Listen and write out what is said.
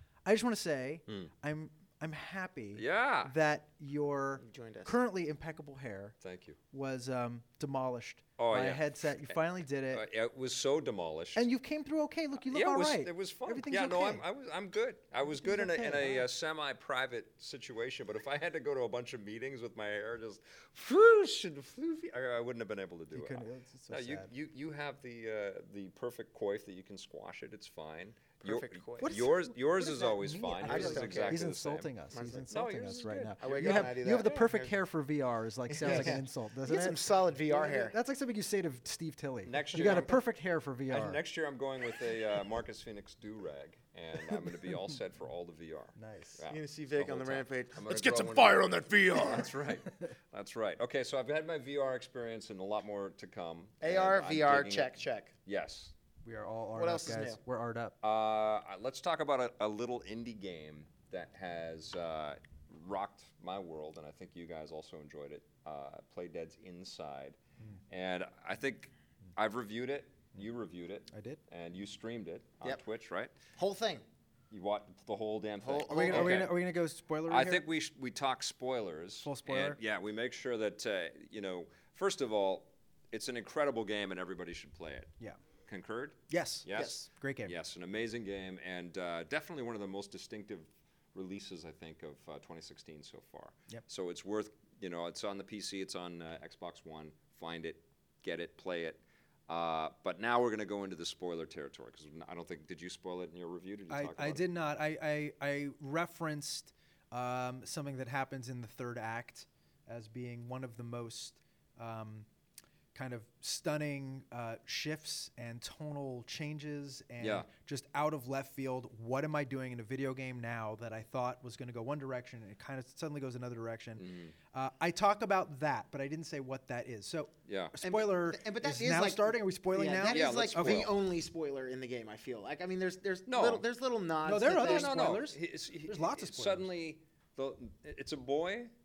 I just want to say, I'm I'm happy. Hmm. Yeah. That your joined us. currently impeccable hair Thank you. was um, demolished Oh, by a yeah. headset. You finally did it, Uh, it was so demolished. and you came through okay. Look, you look yeah, all it right. was, it was fun. Everything's yeah, okay. no, I'm, I was, I'm good. I was good in a, in okay, a uh, semi-private situation, but if I had to go to a bunch of meetings with my hair just whoosh and floofy, I, I wouldn't have been able to do it. couldn't- it's- it's so no, you, sad. you, you have the uh, the perfect coif that you can squash it. It's fine. Your- Perfect coif. What is- Yours, yours What does is that always mean? fine. I Yours just is don't care. exactly He's the same. insulting us. Mine's He's like- insulting yours us is right good. now. I wake You up and I have, do you have the that. perfect hair for VR. Is like sounds like an Yeah. insult, doesn't Get it? some solid VR Yeah, hair. That's like something you say to Steve Tilley. Next you year- got a perfect hair for VR. And next year, I'm going with a uh, Marcus Phoenix do rag, and I'm going to be all set for all the VR. Nice. Yeah, You're gonna see Vic the on the whole time. rampage. I'm gonna Let's get grow some one fire out." on that VR. That's right. That's right. Okay, so I've had my VR experience and a lot more to come. and AR, I'm VR, digging it. check, check. Yes. we are all art What up, else is guys. new? We're art up. Uh, let's talk about a, a little indie game that has uh, rocked my world, and I think you guys also enjoyed it. Uh, Play Dead's Inside, Hmm. and I think I've reviewed it. You reviewed it. I did. and you streamed it on Yep. Twitch, right? Whole thing. You watched the whole damn thing. Whole- Are we gonna, are we Okay. gonna, are we gonna go spoiler? I here? think we sh- we talk spoilers. Full and, spoiler? yeah, we make sure that uh, you know. First of all, it's an incredible game, and everybody should play it. Yeah. Concurred? Yes. Yes. Yes. Great game. Yes, an amazing game, and uh, definitely one of the most distinctive releases I think of uh, 2016 so far. Yep. So it's worth you know it's on the PC, it's on uh, Xbox One. Find it, get it, play it. Uh, but now we're going to go into the spoiler territory because I don't think did you spoil it in your review? Did you I, talk about I it? did not. I I, I referenced um, something that happens in the third act as being one of the most um, kind of stunning uh, shifts and tonal changes and Yeah. just out of left field. What am I doing in a video game now that I thought was going to go one direction and it kind of suddenly goes another direction? Mm-hmm. Uh, I talk about that, but I didn't say what that is. So Yeah. And- spoiler And but that is now like, starting. Are we spoiling yeah, now? That is Yeah, like let's the spoil. only spoiler in the game. I feel like I mean, there's there's No. little there's little nods. there to are other things. spoilers. He- it's- he- There's lots of he- spoilers. Suddenly, the, it's a boy.